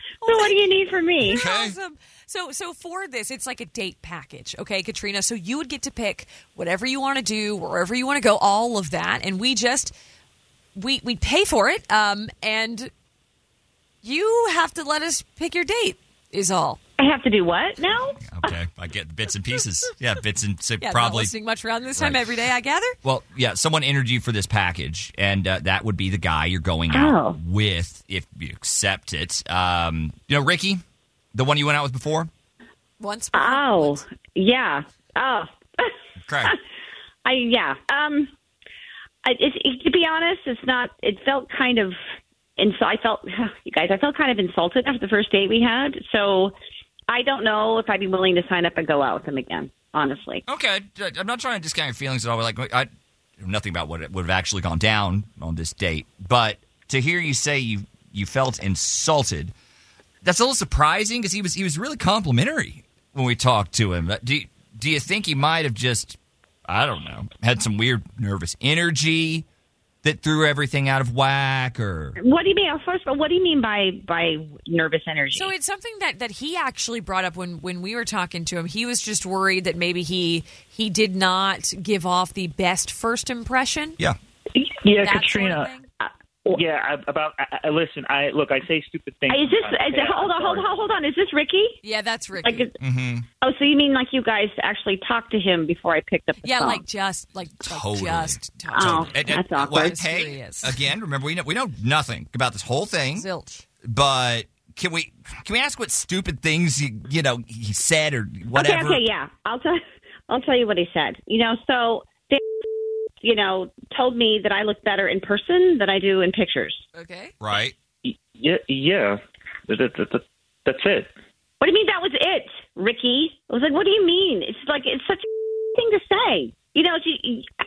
what do you need from me? Okay. Awesome. So, so for this, it's like a date package, okay, Katrina? So you would get to pick whatever you want to do, wherever you want to go, all of that, and we just we we pay for it, um, and you have to let us pick your date. Is all. I have to do what now? Okay. I get bits and pieces. Yeah. Bits and so Yeah, not probably. listening much around this time Right. every day, I gather. Well, yeah, someone entered you for this package, and uh, that would be the guy you're going out Oh. with if you accept it. Um, you know, Ricky, the one you went out with before. Once. before, Oh once. yeah. Oh Craig. I yeah. Um, I, it, it, to be honest, it's not. It felt kind of. And so I felt, you guys, I felt kind of insulted after the first date we had. So I don't know if I'd be willing to sign up and go out with him again. Honestly, Okay, I'm not trying to discount your feelings at all. Like, I know nothing about what would have actually gone down on this date, but to hear you say you you felt insulted, that's a little surprising because he was he was really complimentary when we talked to him. Uh, Do you, do you think he might have just I don't know had some weird nervous energy that threw everything out of whack or what do you mean? First of all, what do you mean by by nervous energy? So it's something that that he actually brought up when when we were talking to him. He was just worried that maybe he he did not give off the best first impression. yeah Yeah, that sort of Katrina. thing. yeah, I, about I, I, listen. I look. I say stupid things. is this? sometimes. Is, Yeah, hold on, I'm hold sorry. on, hold on. Is this Ricky? Yeah, that's Ricky. Like, is, oh, so you mean like you guys actually talked to him before I picked up the yeah, phone? like just like, like Totally. just Oh, totally. that's well, awkward. hey, Serious. again, remember we know we know nothing about this whole thing. zilch. but can we can we ask what stupid things you you know he said or Okay, whatever? okay, yeah. I'll tell I'll tell you what he said. You know, so they, you know, told me that I look better in person than I do in pictures. Okay. Right. Yeah, yeah. That- that- that- that's it. What do you mean that was it, Ricky? I was like, what do you mean? It's like it's such a thing to say. You know, you